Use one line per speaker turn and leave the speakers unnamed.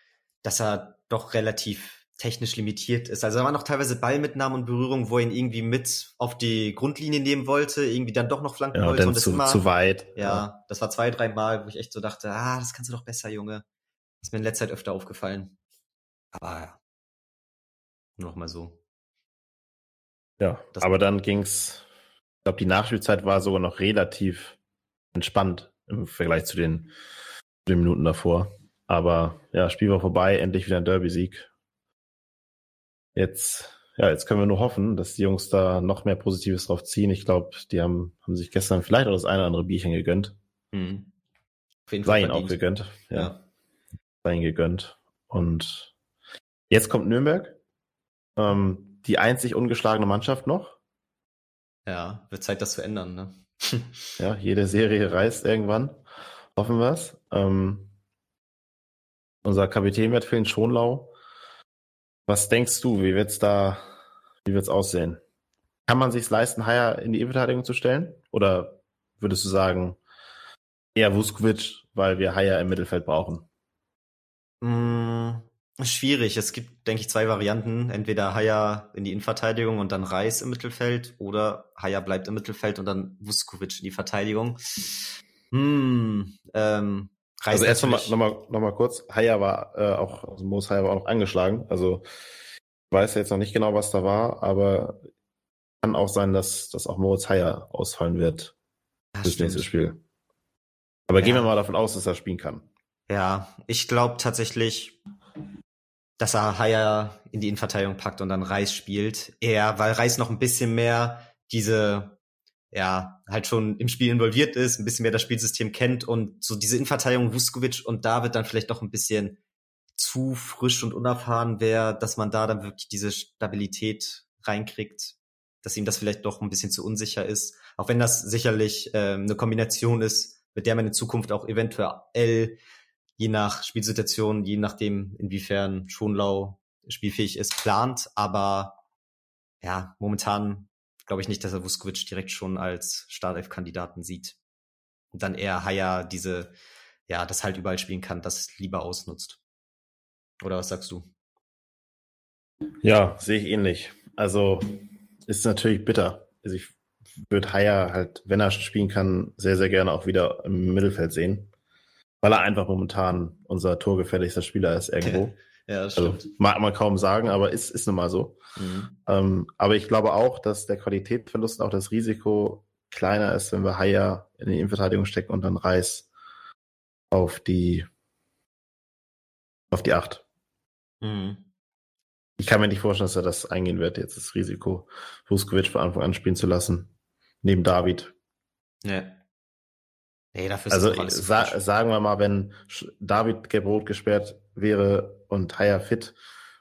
dass er doch relativ technisch limitiert ist. Also da waren noch teilweise Ballmitnahmen und Berührungen, wo er ihn irgendwie mit auf die Grundlinie nehmen wollte, irgendwie dann doch noch flanken ja, wollte.
und das zu, immer, zu weit.
Ja, ja, das war zwei, drei Mal, wo ich echt so dachte, ah, das kannst du doch besser, Junge. Das ist mir in letzter Zeit öfter aufgefallen. Aber ja, nur noch mal so.
Ja, das aber dann ging's, ich glaube, die Nachspielzeit war sogar noch relativ entspannt im Vergleich zu den, den Minuten davor. Aber ja, Spiel war vorbei, endlich wieder ein Derby-Sieg. Jetzt, ja, jetzt können wir nur hoffen, dass die Jungs da noch mehr Positives drauf ziehen. Ich glaube, die haben, haben sich gestern vielleicht auch das eine oder andere Bierchen gegönnt. Mhm. Auf jeden Sei ihnen auch gegönnt. Ja. ja. Sei ihnen gegönnt. Und jetzt kommt Nürnberg. Ähm, die einzig ungeschlagene Mannschaft noch.
Ja, wird Zeit, das zu ändern, ne?
ja, jede Serie reißt irgendwann. Hoffen wir es. Ähm, unser Kapitän wird fehlen, Schonlau. Was denkst du, wie wird's da, wie wird's aussehen? Kann man sich's leisten, Haier in die Innenverteidigung zu stellen? Oder würdest du sagen, eher Vuskovic, weil wir Haier im Mittelfeld brauchen?
Mm, Schwierig. Es gibt, denke ich, zwei Varianten. Entweder Haya in die Innenverteidigung und dann Reis im Mittelfeld oder Haya bleibt im Mittelfeld und dann Vuskovic in die Verteidigung. Hm, ähm,
Reis also erst nochmal noch mal, noch mal kurz. Haya war äh, auch, also Moos Haya war auch noch angeschlagen. Also ich weiß jetzt noch nicht genau, was da war, aber kann auch sein, dass, dass auch Moritz Haya ausfallen wird das nächste Spiel. Aber ja. gehen wir mal davon aus, dass er spielen kann.
Ja, ich glaube tatsächlich, dass er Haier in die Innenverteidigung packt und dann Reis spielt. Eher, weil Reis noch ein bisschen mehr diese, ja, halt schon im Spiel involviert ist, ein bisschen mehr das Spielsystem kennt und so diese Innenverteidigung Vuskovic und David dann vielleicht doch ein bisschen zu frisch und unerfahren wäre, dass man da dann wirklich diese Stabilität reinkriegt, dass ihm das vielleicht doch ein bisschen zu unsicher ist. Auch wenn das sicherlich ähm, eine Kombination ist, mit der man in Zukunft auch eventuell je nach Spielsituation, je nachdem, inwiefern Schonlau spielfähig ist, plant. Aber ja, momentan glaube ich nicht, dass er Vuskovic direkt schon als Startelf-Kandidaten sieht. Und dann eher Haya diese, ja, das halt überall spielen kann, das lieber ausnutzt. Oder was sagst du?
Ja, sehe ich ähnlich. Also ist natürlich bitter. Also ich würde Haya halt, wenn er spielen kann, sehr, sehr gerne auch wieder im Mittelfeld sehen. Weil er einfach momentan unser torgefährlichster Spieler ist irgendwo.
ja, das also,
stimmt. mag man kaum sagen, aber ist, ist nun mal so. Mhm. Ähm, aber ich glaube auch, dass der Qualitätsverlust und auch das Risiko kleiner ist, wenn wir Haya in die Innenverteidigung stecken und dann Reis auf die auf die Acht. Mhm. Ich kann mir nicht vorstellen, dass er das eingehen wird, jetzt das Risiko, Vuskovic von Anfang an spielen zu lassen. Neben David.
Ja.
Nee, dafür ist also sa sagen wir mal, wenn David gelb-rot gesperrt wäre und Haya fit,